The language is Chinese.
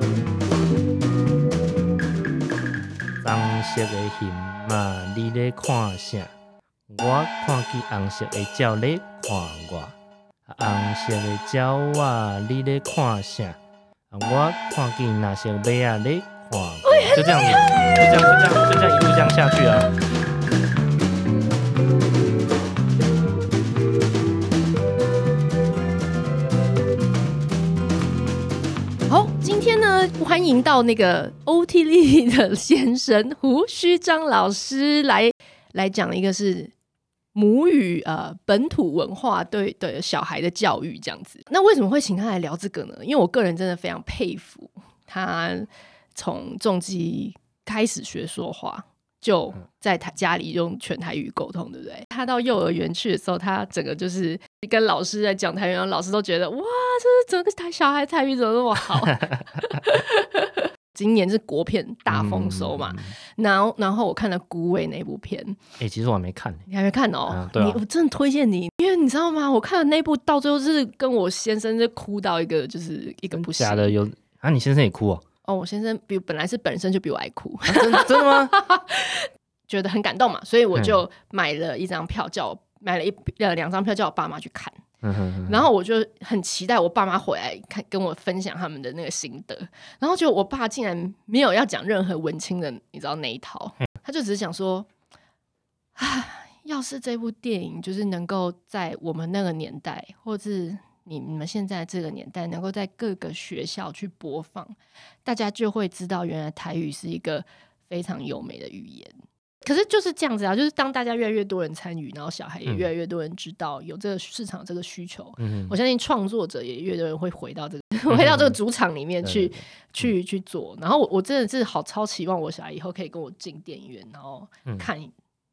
棕色的云嘛，你咧看啥？我看见红色的鸟咧看我，啊红色的鸟啊，你咧看啥？啊我看见那些马啊咧看我，就这样子，就这样，就这样，就这样一路这样下去啊。好，今天呢，欢迎到那个 OT 丽丽的先生胡须章老师来来讲一个是母语呃本土文化对对小孩的教育这样子。那为什么会请他来聊这个呢？因为我个人真的非常佩服他，从重机开始学说话。就在他家里用全台语沟通，对不对？他到幼儿园去的时候，他整个就是跟老师在讲台语，然后老师都觉得哇，这整个台小孩台语怎么那么好？ 今年是国片大丰收嘛，嗯？然后然后我看了《孤味》那部片，哎、其实我还没看呢、你还没看哦？啊对啊你我真的推荐你，因为你知道吗？我看了那部到最后是跟我先生就哭到一个就是一个不行假的有啊？你先生也哭哦？哦，我先生比本来是本身就比我爱哭，啊真的真的吗？ 觉得很感动嘛，所以嗯我就买了一张票，叫我买了一呃两张票，叫我爸妈去看。嗯哼哼然后我就很期待我爸妈回来看跟我分享他们的那个心得，然后就我爸竟然没有要讲任何文青的，你知道那一套，嗯他就只是讲说，啊，要是这部电影就是能够在我们那个年代，或是你你们现在这个年代，能够在各个学校去播放，大家就会知道原来台语是一个非常优美的语言。可是就是这样子啊，就是当大家越来越多人参与，然后小孩也嗯越来越多人知道有这个市场这个需求，嗯我哼，相信创作者也越多人会回到这个 回到这个主场里面对去对嗯对去去做。然后我我真的是好超期望我小孩以后可以跟我进电影院，然后嗯看、